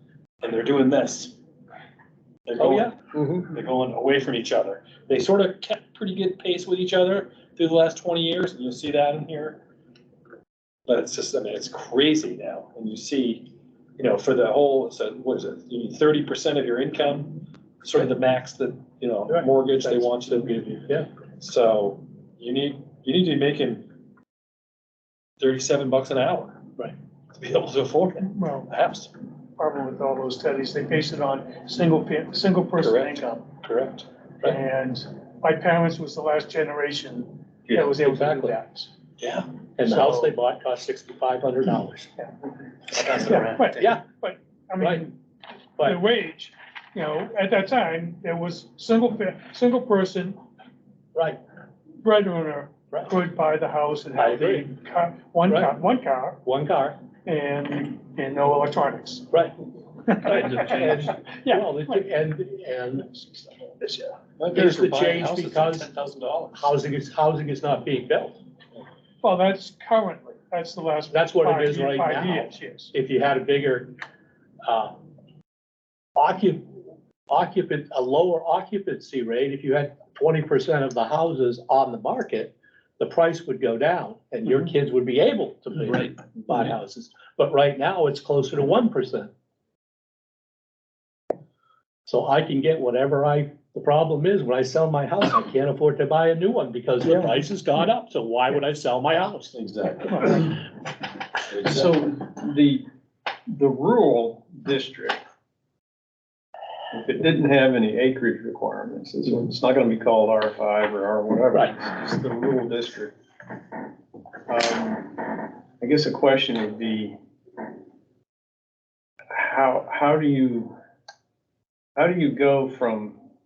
And they're doing this. They're Oh, going, they're going away from each other. They sort of kept pretty good pace with each other through the last twenty years, and you'll see that in here. But it's just, I mean, it's crazy now, and you see, you know, for the whole, so what is it, you need thirty percent of your income, sort of the max that, you know, Right. mortgage they want you to give you. Yeah. So you need, you need to be making thirty-seven bucks an hour. Right. To be able to afford it, Well, perhaps, probably with all those studies, they base it on single, pa- single person Correct. income. correct? Right. And my parents was the last generation that was able to do Exactly. that. Yeah. And the house they bought cost sixty-five hundred dollars. Yeah, but- Yeah, I Right. mean, But- the wage, you know, at that time, there was single, fa- single person right, breadwinner Right. could buy the house and I have the car, one Right. car, one car one car, and, and no electronics. right. Times have changed. Yeah, well, it- and, and My Here's parents were the buying change houses because- Ten thousand dollars. housing is, housing is not being built. Well, that's currently, that's the last. That's what five it is ye- right five now. years, Yes. If you had a bigger, uh, occup, occupant, a lower occupancy rate, if you had twenty percent of the houses on the market, the price would go down and your kids would be able to buy- Mm-hmm. Right. Mm-hmm. buy houses. But right now, it's closer to one percent. So I can get whatever I, the problem is, when I sell my house, I can't afford to buy a new one because the Yeah. price has gone up, so why would I sell my house? Exactly. So the, the rural district, if it didn't have any acreage requirements, it's, it's not gonna be called R five or R whatever. Right. It's just the rural district. Um, I guess a question would be, how, how do you, how do you go from